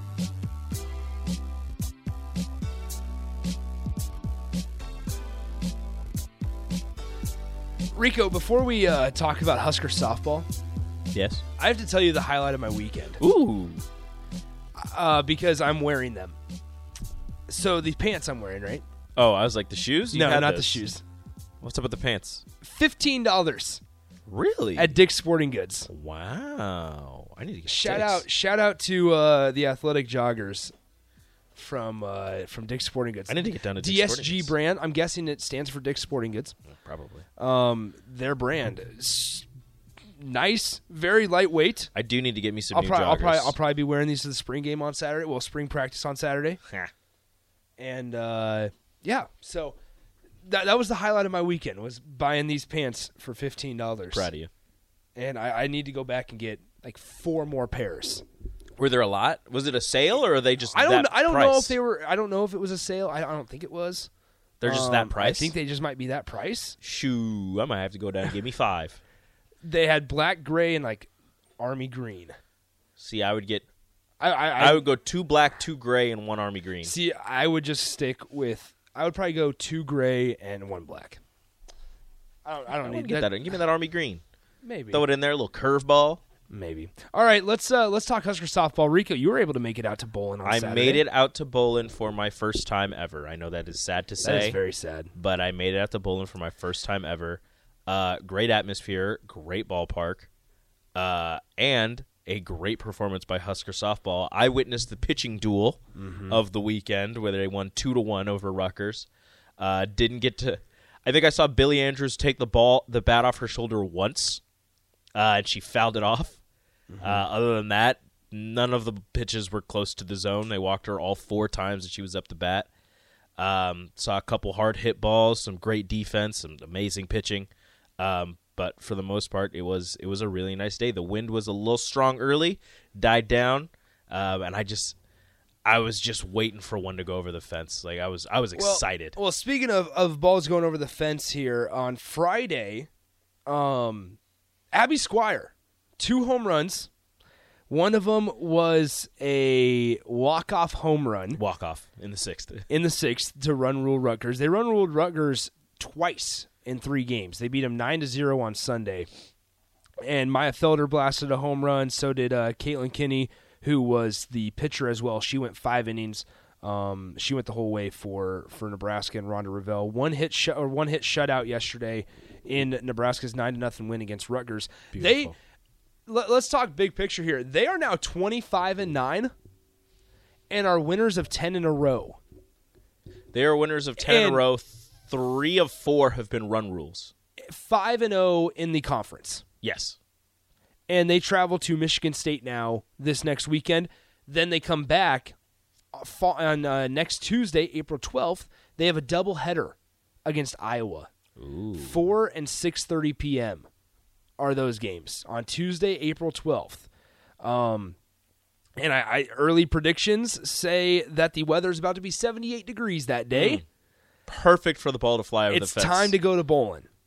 Rico, before we uh, talk about Husker softball, Yes. I have to tell you the highlight of my weekend Ooh. uh, because I'm wearing them. So the pants I'm wearing, right? Oh, I was like the shoes. You no, had not the those. shoes. What's up with the pants? Fifteen dollars Really? at Dick's Sporting Goods. wow. I need to get Shout dicks. out! Shout out to uh, the athletic joggers from uh, from Dick's Sporting Goods. I need to get down to Dick's Sporting DSG Goods. brand. I'm guessing it stands for Dick's Sporting Goods. Probably. Um, their brand, is nice, very lightweight. I do need to get me some I'll new probably, I'll joggers. probably I'll probably be wearing these to the spring game on Saturday. Well, spring practice on Saturday, and uh, yeah. So that that was the highlight of my weekend was buying these pants for fifteen dollars. Proud of you. And I, I need to go back and get like four more pairs. Were there a lot? Was it a sale or are they just I don't that I don't know price? if they were I don't know if it was a sale. I, I don't think it was. They're just Um, that price. I think they just might be that price. Shoo! I might have to go down and give me five. They had black, gray, and like army green. See, I would get. I I, I, I would go two black, two gray, and one army green. see. I would just stick with. I would probably go two gray and one black. I don't. I don't I need wouldn't get that. Give me that army green. Maybe. Throw it in there, a little curveball. Maybe. All right, let's uh let's talk Husker softball. Rico, you were able to make it out to bowling on I Saturday. made it out to Bolin for my first time ever. I know that is sad to say. That is very sad. but I made it out to Bowling for my first time ever. Uh, great atmosphere, great ballpark, uh, and a great performance by Husker softball. I witnessed the pitching duel Mm-hmm. of the weekend where they won two to one over Rutgers. Uh, didn't get to. I think I saw Billy Andrews take the ball, the bat off her shoulder once, uh, and she fouled it off. Uh, other than that, none of the pitches were close to the zone. They walked her all four times, and she was up the bat. Um, saw a couple hard hit balls, some great defense, some amazing pitching. Um, but for the most part, it was it was a really nice day. The wind was a little strong early, died down, um, and I just I was just waiting for one to go over the fence. Like I was I was excited. Well, speaking of, of balls going over the fence here on Friday, um, Abby Squire, two home runs. One of them was a walk off home run Walk off in the sixth. in the sixth to run rule Rutgers. They run ruled Rutgers twice in three games. They beat them nine to zero on Sunday, and Maya Felder blasted a home run. So did uh, Caitlin Kinney, who was the pitcher as well. She went five innings. Um, she went the whole way for for Nebraska and Rhonda Ravel. One hit sh- or one hit shutout yesterday in Nebraska's nine to nothing win against Rutgers. Beautiful. They let, let's talk big picture here. They are now twenty five and nine, and are winners of ten in a row. They are winners of ten in And- a row. Three of four have been run rules. five and zero in the conference, Yes. and they travel to Michigan State now this next weekend. Then they come back uh, fa- on uh, next Tuesday, April twelfth. They have a doubleheader against Iowa, four and six thirty p.m. are those games on Tuesday, April twelfth. Um, and I, I early predictions say that the weather is about to be seventy eight degrees that day. Perfect for the ball to fly over It's Mm. the fence. time to go to bowling.